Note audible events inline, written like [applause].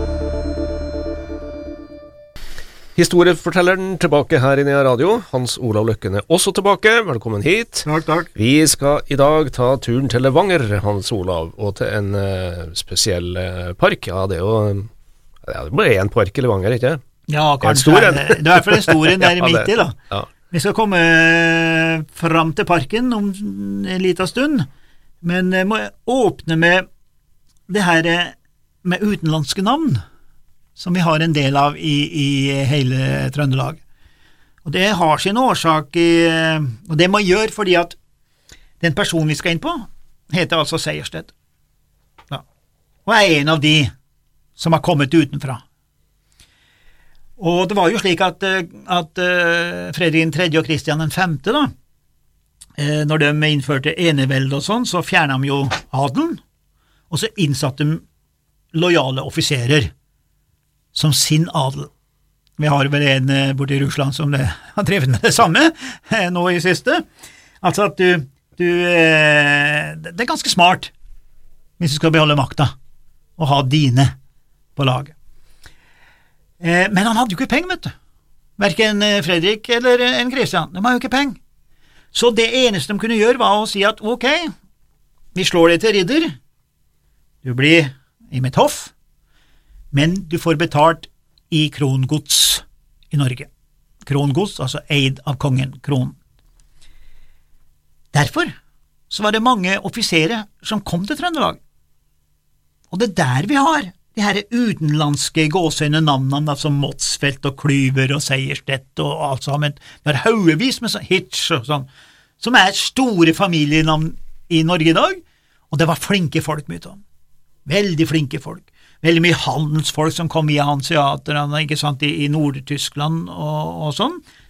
Historiefortelleren tilbake her i Nea Radio. Hans Olav Løkken er også tilbake. Velkommen hit. Takk, takk. Vi skal i dag ta turen til Levanger, Hans Olav, og til en uh, spesiell uh, park. Ja, det er jo ja, det bare én park i Levanger, ikke? Ja, kanskje en. det er i hvert fall en stor en der [laughs] Ja, midt i, da. Ja. Vi skal komme fram til parken om en liten stund, men må åpne med det her med utenlandske navn, som vi har en del av i, i hele Trøndelag. Og Det har sin årsak i Og det må gjøre fordi at den personen vi skal inn på, heter altså Sejersted. Ja. Og er en av de som har kommet utenfra. Og det var jo slik at, eh, at eh, Fredrik 3. og Kristian 5., da, eh, når de innførte enevelde og sånn, så fjerna de jo adelen, og så innsatte de lojale offiserer som sin adel. Vi har vel en borte i Russland som det, [laughs] har drevet med det samme nå i siste. Altså at du, du Det er ganske smart hvis du skal beholde makta, å ha dine på laget. Eh, Men han hadde jo ikke penger, vet du. Verken eh, Fredrik eller eh, en Christian. De har jo ikke penger. Så det eneste de kunne gjøre, var å si at ok, vi slår deg til ridder, du blir i mitt hoff, men du får betalt i krongods i Norge. Krongods, altså eid av kongen, kronen. Derfor så var det mange offiserer som kom til Trøndelag. Og det er der vi har de her utenlandske gåseøyne navnene da, som Motsfeldt og Klyver og Seierstedt og alt sammen. Det er haugevis med sånn Hitch og sånn, som er store familienavn i Norge i dag, og det var flinke folk mye av. Veldig flinke folk. Veldig mye handelsfolk som kom via hanseaterne ikke sant, i, i Nord-Tyskland og, og sånn.